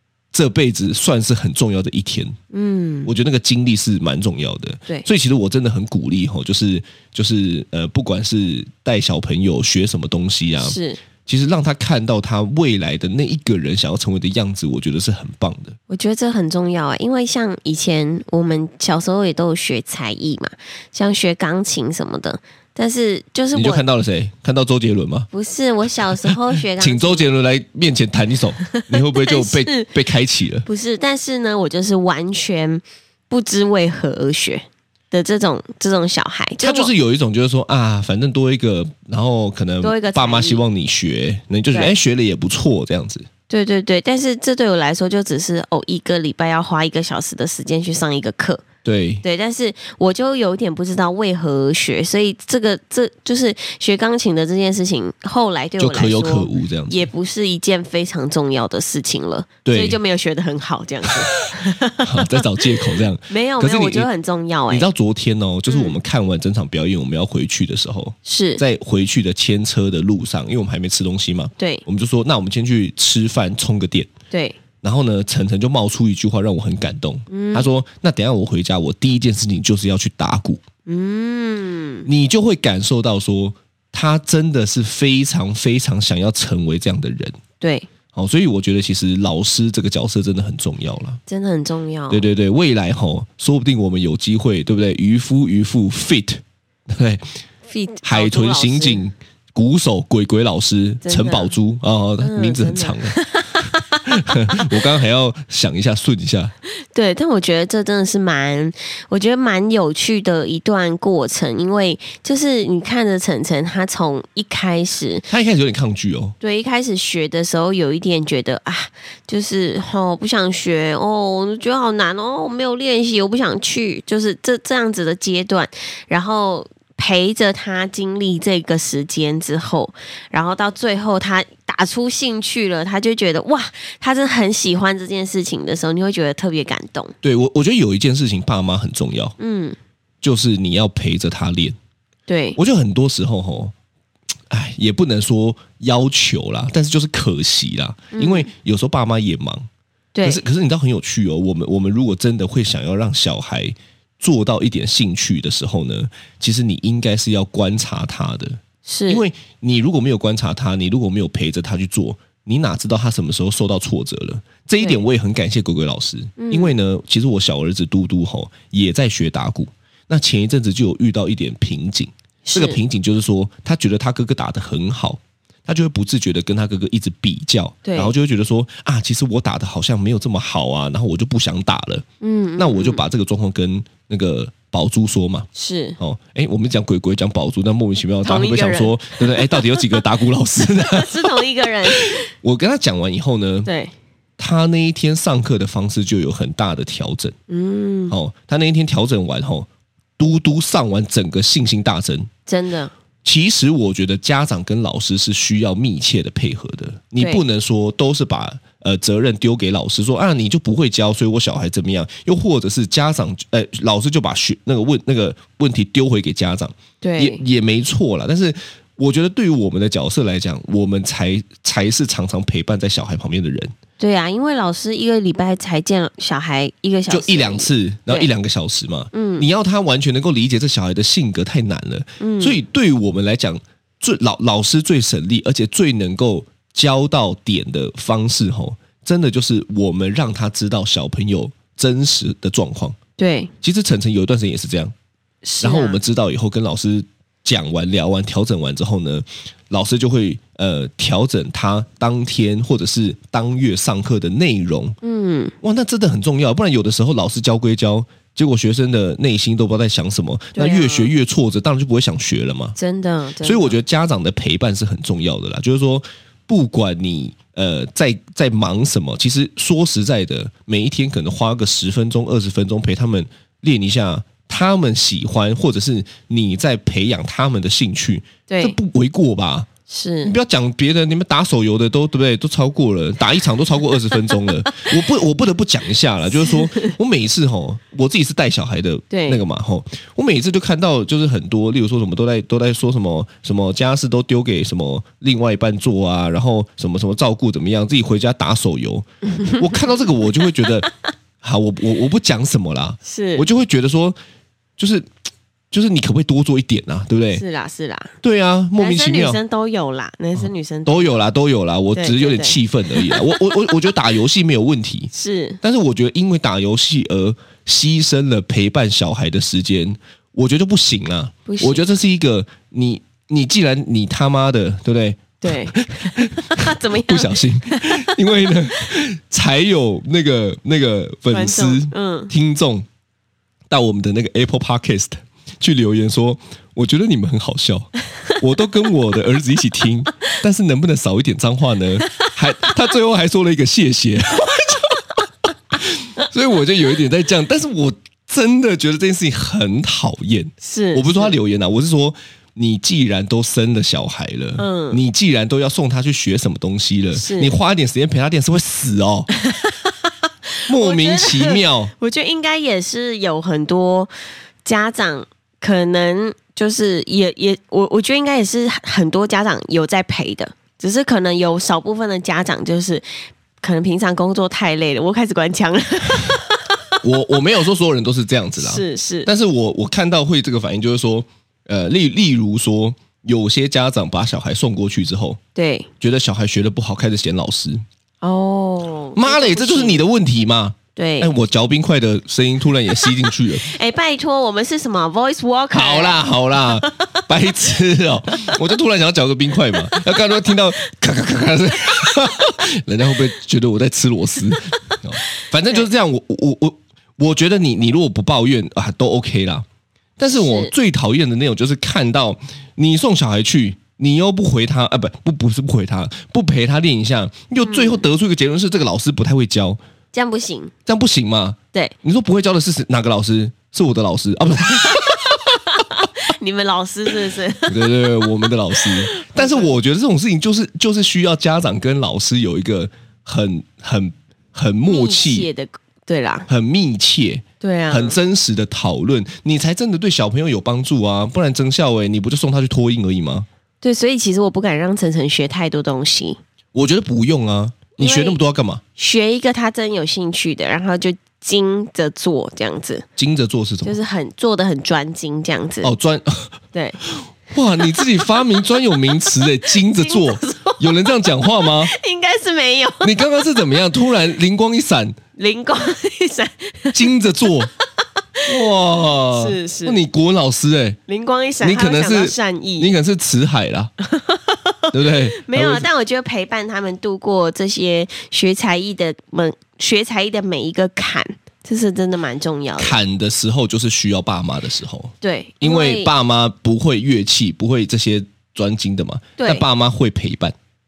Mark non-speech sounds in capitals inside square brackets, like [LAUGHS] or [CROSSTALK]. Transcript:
这辈子算是很重要的一天。嗯，我觉得那个经历是蛮重要的。对所以其实我真的很鼓励吼，就是就是呃，不管是带小朋友学什么东西啊，是。其实让他看到他未来的那一个人想要成为的样子，我觉得是很棒的。我觉得这很重要啊，因为像以前我们小时候也都有学才艺嘛，像学钢琴什么的。但是就是你就我看到了谁？看到周杰伦吗？不是我小时候学钢请 [LAUGHS] 琴，周杰伦来面前 [LAUGHS] 弹一首，你会不会就被但是被开启了？不是，但是呢，我就是完全不知为何而学的这种这种小孩，他就我是有一种，就是说啊，反正多一个，然后可能多一个才艺爸妈希望你学，那你就觉得对哎，学了也不错这样子。对对对，但是这对我来说就只是哦，一个礼拜要花一个小时的时间去上一个课，对，对，但是我就有点不知道为何而学，所以这个这就是学钢琴的这件事情，后来对就我来可说有可无这样子。也不是一件非常重要的事情了，所对以就没有学得很好这样子。 [LAUGHS] 好在找借口这 [LAUGHS] 样。没有可没是有，你我觉得很重要你哎、知道昨天哦，就是我们看完整场表演，我们要回去的时候，是在回去的牵车的路上，因为我们还没吃东西嘛，对我们就说，那我们先去吃饭，充个电。对然后呢，晨晨就冒出一句话让我很感动。嗯他说：“那等一下我回家，我第一件事情就是要去打鼓。”嗯，你就会感受到说，他真的是非常非常想要成为这样的人。对，哦，所以我觉得其实老师这个角色真的很重要了。真的很重要。对对对，未来吼、说不定我们有机会，对不对？渔夫、渔妇、fit，对不对， Fit- 海豚刑警、鼓手、鬼鬼老师、真的陈宝珠哦，嗯名字很长的。 [LAUGHS] 我刚刚还要想一下，顺一下。对，但我觉得这真的是蛮，我觉得蛮有趣的一段过程，因为就是你看着晨晨，他从一开始。他一开始有点抗拒哦，对，一开始学的时候有一点觉得啊，就是哦不想学哦，我觉得好难哦，我没有练习，我不想去，就是这这样子的阶段，然后陪着他经历这个时间之后，然后到最后他打打出兴趣了，他就觉得哇，他真的很喜欢这件事情的时候，你会觉得特别感动。对我，我觉得有一件事情爸妈很重要，嗯，就是你要陪着他练。对，我觉得很多时候吼，哎，也不能说要求啦，但是就是可惜啦，因为有时候爸妈也忙。嗯对可是，可是你知道很有趣哦。我们我们如果真的会想要让小孩做到一点兴趣的时候呢，其实你应该是要观察他的，是，因为你如果没有观察他，你如果没有陪着他去做，你哪知道他什么时候受到挫折了？这一点我也很感谢鬼鬼老师，嗯因为呢，其实我小儿子嘟嘟吼也在学打鼓，那前一阵子就有遇到一点瓶颈，这个是瓶颈就是说，他觉得他哥哥打得很好。他就会不自觉的跟他哥哥一直比较，对然后就会觉得说啊，其实我打的好像没有这么好啊，然后我就不想打了。嗯，那我就把这个状况跟那个宝珠说嘛，是哦，哎，我们讲鬼鬼讲宝珠，但莫名其妙，大家同会一不个会想说，对不对？哎，到底有几个打鼓老师呢？ [LAUGHS] 是同一个人，我跟他讲完以后呢，对，他那一天上课的方式就有很大的调整。嗯，哦，他那一天调整完后，嘟嘟上完整个信心大增。真的其实我觉得家长跟老师是需要密切的配合的，你对不能说都是把呃责任丢给老师说啊你就不会教，所以我小孩怎么样？又或者是家长呃老师就把学那个问那个问题丢回给家长，也对，也没错啦，但是我觉得对于我们的角色来讲，我们才才是常常陪伴在小孩旁边的人，对啊，因为老师一个礼拜才见小孩一个小时，就一两，次，然后一两个小时嘛。嗯你要他完全能够理解这小孩的性格太难了，嗯所以对于我们来讲，最老老师最省力，而且最能够教到点的方式，吼，真的就是我们让他知道小朋友真实的状况。对，其实晨晨有一段时间也是这样，是然后我啊们知道以后，跟老师讲完、聊完、调整完之后呢，老师就会呃调整他当天或者是当月上课的内容。嗯，哇，那真的很重要，不然有的时候老师教归教，结果学生的内心都不知道在想什么，那对啊越学越挫折，当然就不会想学了嘛。真的，真的所以我觉得家长的陪伴是很重要的啦，就是说，不管你呃在在忙什么，其实说实在的，每一天可能花个十分钟、二十分钟陪他们练一下他们喜欢，或者是你在培养他们的兴趣，这对不为过吧？是你不要讲别的，你们打手游的都对不对？都超过了，打一场都超过二十分钟了。我不，我不得不讲一下了，就 [LAUGHS] 是说我每一次吼，我自己是带小孩的对那个嘛吼，我每一次就看到就是很多，例如说什么都在都在说什么什么家事都丢给什么另外一半做啊，然后什么什么照顾怎么样，自己回家打手 [LAUGHS] 游。我看到这个我就会觉得，好，我我我不讲什么啦，是，我就会觉得说，就是就是你可不可以多做一点啊，对不对？是啦是啦，对啊，莫男名其生女妙。嗯生都有啦，男生女生都有啦，都有啦，我对只是有对点对气愤而已啦。我我我我觉得打游戏没有问题，是但是我觉得因为打游戏而牺牲了陪伴小孩的时间，我觉得就不行啦。不行我觉得这是一个你你既然你他妈的对不对？ [LAUGHS] 对，怎么样？不小心， [LAUGHS] 因为呢才有那个那个粉丝观众嗯听众到我们的那个 Apple Podcast 去留言说，我觉得你们很好笑， [LAUGHS] 我都跟我的儿子一起听， [LAUGHS] 但是能不能少一点脏话呢？还他最后还说了一个谢谢， [LAUGHS] 所以我就有一点在这样，但是我真的觉得这件事情很讨厌。是我不是说他留言啊，我是说你既然都生了小孩了，嗯你既然都要送他去学什么东西了是，你花一点时间陪他练是会死哦， [LAUGHS] 莫名其妙。我觉得应该也是有很多家长可能就是也也我我觉得应该也是很多家长有在陪的，只是可能有少部分的家长就是可能平常工作太累了，我开始关腔了，我我没有说所有人都是这样子啦，是是，但是我我看到会这个反应就是说，呃，例例如说，有些家长把小孩送过去之后，对觉得小孩学的不好，开始嫌老师，哦，妈嘞，这就是你的问题嘛。对，哎，我嚼冰块的声音突然也吸进去了。哎、拜托，我们是什么 voice walker？好，啦好啦，白痴哦、我就突然想要嚼个冰块嘛，那刚刚听到咔咔咔咔声，人家会不会觉得我在吃螺丝？哦反正就是这样，我我我我觉得你你如果不抱怨啊都 OK 啦，但是我是最讨厌的那种就是看到你送小孩去。你又不回他啊？不不不是不回他，不陪他练一下，又最后得出一个结论是这个老师不太会教，这样不行。这样不行吗？对，你说不会教的是谁哪个老师？是我的老师啊？不是。你们老师是不是？对对对，我们的老师。但是我觉得这种事情就是就是需要家长跟老师有一个很很很 [LAUGHS] 默密切契、的，对啦，很密切、对啊，很真实的讨论，你才真的对小朋友有帮助啊！不然曾孝伟，你不就送他去托婴而已吗？对，所以其实我不敢让晨晨学太多东西，我觉得不用啊，你因为学那么多要干嘛？学一个他真有兴趣的，然后就精着做这样子，盯着做是什么？就是很做的很专精这样子。哦，专 [LAUGHS] 对，哇，你自己发明专有名词诶，盯着做，有人这样讲话吗？应该是没有你刚刚是怎么样？突然灵光一闪，灵光一闪，盯着做，哇！是是哇哦你国文老师哎、灵光一闪，你可能他会想到是善意，你可能是辞海 [LAUGHS] 啦，对不对？没有还啊会，但我觉得陪伴他们度过这些学才艺的门，学才艺的每一个坎，这是真的蛮重要的。砍的时候就是需要爸妈的时候，对，因为爸妈不会乐器，不会这些专精的嘛，对但爸妈会陪伴。